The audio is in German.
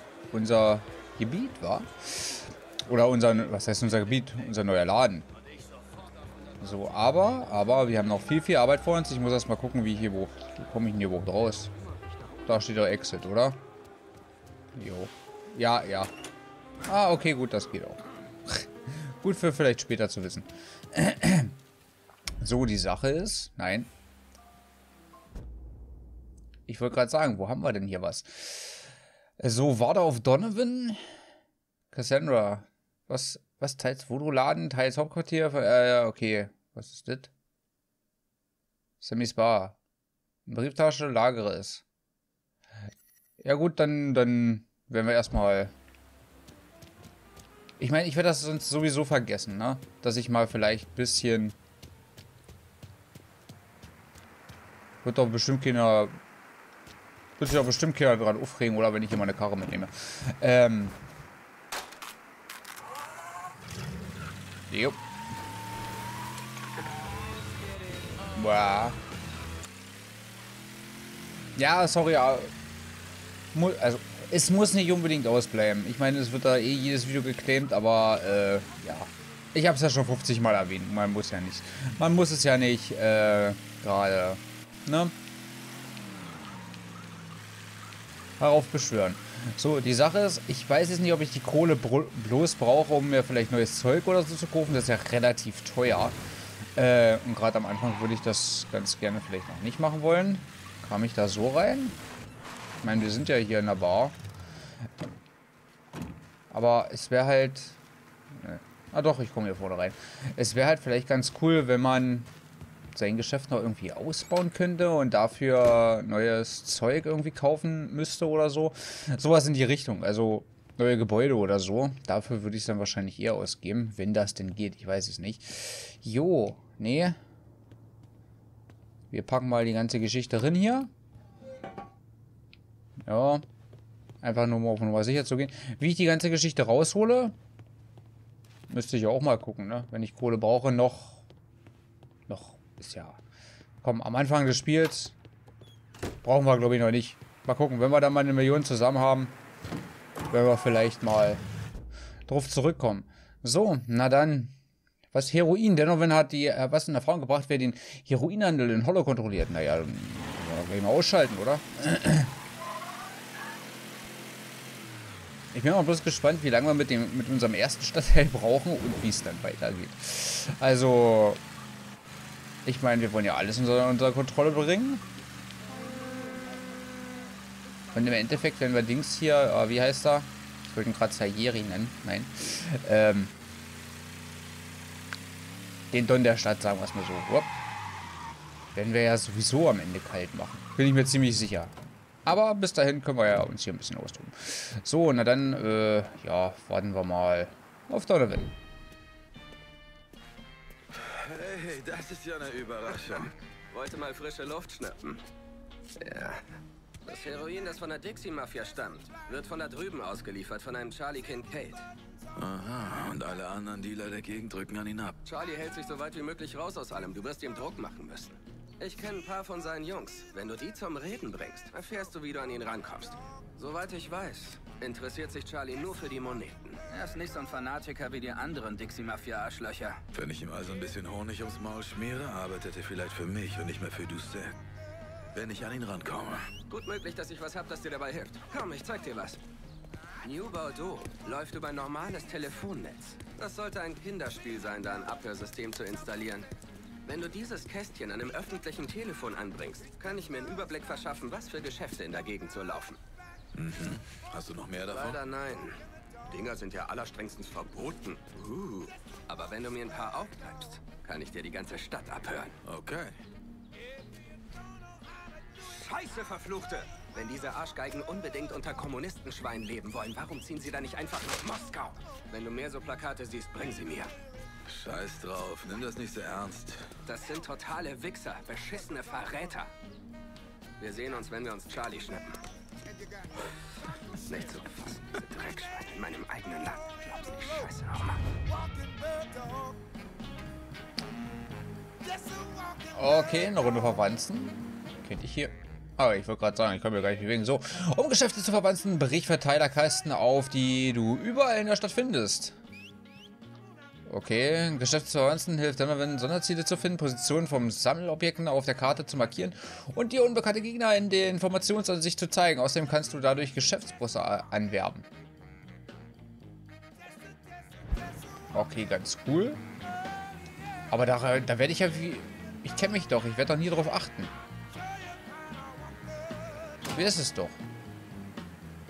unser Gebiet, war? Oder unser, was heißt unser Gebiet? Unser neuer Laden. So, aber, aber wir haben noch viel, viel Arbeit vor uns. Ich muss erstmal gucken, wie hier wo, wie komme ich denn hier wo raus? Da steht der Exit, oder? Jo. Ja, ja. Ah, okay, gut, das geht auch. Gut für vielleicht später zu wissen. so, die Sache ist... Nein. Ich wollte gerade sagen, wo haben wir denn hier was? So, warte auf Donovan. Cassandra. Was, was teils Voodoo-Laden, teils Hauptquartier? Äh, okay. Was ist das? Sammy's Bar. Brieftasche, lagere es. Ja gut, dann, dann werden wir erstmal ich meine, ich werde das sonst sowieso vergessen, ne? Dass ich mal vielleicht ein bisschen... Wird doch bestimmt keiner... Wird sich doch bestimmt keiner dran aufregen, oder wenn ich hier meine Karre mitnehme. Ähm... Jo. Boah. Ja, sorry, also es muss nicht unbedingt ausbleiben. Ich meine, es wird da eh jedes Video geclaimt, aber äh, ja. Ich habe es ja schon 50 Mal erwähnt. Man muss ja nicht. Man muss es ja nicht äh, gerade, ne? Darauf beschwören. So, die Sache ist, ich weiß jetzt nicht, ob ich die Kohle bloß brauche, um mir vielleicht neues Zeug oder so zu kaufen. Das ist ja relativ teuer. Äh, und gerade am Anfang würde ich das ganz gerne vielleicht noch nicht machen wollen. Kam ich da so rein? Ich meine, wir sind ja hier in der Bar. Aber es wäre halt... Ne. Ah doch, ich komme hier vorne rein. Es wäre halt vielleicht ganz cool, wenn man sein Geschäft noch irgendwie ausbauen könnte und dafür neues Zeug irgendwie kaufen müsste oder so. Sowas in die Richtung. Also neue Gebäude oder so. Dafür würde ich es dann wahrscheinlich eher ausgeben, wenn das denn geht. Ich weiß es nicht. Jo, nee. Wir packen mal die ganze Geschichte drin hier. Ja, Einfach nur, um auf Nummer sicher zu gehen. Wie ich die ganze Geschichte raushole, müsste ich auch mal gucken, ne? Wenn ich Kohle brauche, noch... Noch ist ja... Komm, am Anfang des Spiels brauchen wir, glaube ich, noch nicht. Mal gucken, wenn wir dann mal eine Million zusammen haben, werden wir vielleicht mal drauf zurückkommen. So, na dann. Was Heroin, dennoch wenn hat die, äh, was in Erfahrung gebracht, wer den Heroinhandel in Hollow kontrolliert. Naja, dann wir mal ausschalten, oder? Ich bin mal bloß gespannt, wie lange wir mit, dem, mit unserem ersten Stadtteil brauchen und wie es dann weitergeht. Also, ich meine, wir wollen ja alles unter, unter Kontrolle bringen. Und im Endeffekt, wenn wir Dings hier, äh, wie heißt er? Ich wollte ihn gerade Sayeri nennen. Nein. Ähm, den Don der Stadt, sagen wir es mal so. Wupp. Werden wir ja sowieso am Ende kalt machen. Bin ich mir ziemlich sicher. Aber bis dahin können wir ja uns hier ein bisschen austoben. So, na dann, äh, ja, warten wir mal auf Donovan. Hey, das ist ja eine Überraschung. Wollte mal frische Luft schnappen. Ja. Das Heroin, das von der Dixie-Mafia stammt, wird von da drüben ausgeliefert, von einem Charlie Kincaid. Aha, und alle anderen Dealer der Gegend drücken an ihn ab. Charlie hält sich so weit wie möglich raus aus allem. Du wirst ihm Druck machen müssen. Ich kenne ein paar von seinen Jungs. Wenn du die zum Reden bringst, erfährst du, wie du an ihn rankommst. Soweit ich weiß, interessiert sich Charlie nur für die Moneten. Er ist nicht so ein Fanatiker wie die anderen Dixie-Mafia-Arschlöcher. Wenn ich ihm also ein bisschen Honig ums Maul schmiere, arbeitet er vielleicht für mich und nicht mehr für Doucet. Wenn ich an ihn rankomme. Gut möglich, dass ich was hab, das dir dabei hilft. Komm, ich zeig dir was. New Bordeaux läuft über ein normales Telefonnetz. Das sollte ein Kinderspiel sein, da ein Abhörsystem zu installieren. Wenn du dieses Kästchen an einem öffentlichen Telefon anbringst, kann ich mir einen Überblick verschaffen, was für Geschäfte in der Gegend so laufen. Mhm. Hast du noch mehr davon? Leider nein. Dinger sind ja allerstrengstens verboten. Uh. Aber wenn du mir ein paar aufbleibst, kann ich dir die ganze Stadt abhören. Okay. Scheiße, Verfluchte! Wenn diese Arschgeigen unbedingt unter Kommunistenschwein leben wollen, warum ziehen sie da nicht einfach nach Moskau? Wenn du mehr so Plakate siehst, bring sie mir. Scheiß drauf, nimm das nicht so ernst. Das sind totale Wichser, beschissene Verräter. Wir sehen uns, wenn wir uns Charlie schnappen. Nicht zu fassen, diese Dreckschweine in meinem eigenen Land. Glaubst du die Scheiße nochmal? Okay, eine Runde verwanzen. Kennt ich hier. Aber ich wollte gerade sagen, ich kann mir gar nicht bewegen. So, um Geschäfte zu verwanzen, brich Verteilerkasten auf, die du überall in der Stadt findest. Okay, verwanzen hilft immer, wenn Sonderziele zu finden, Positionen vom Sammelobjekten auf der Karte zu markieren und dir unbekannte Gegner in der Informationsansicht zu zeigen. Außerdem kannst du dadurch Geschäftsbusse anwerben. Okay, ganz cool. Aber da, da werde ich ja wie... Ich kenne mich doch, ich werde doch nie darauf achten. Wie ist es doch?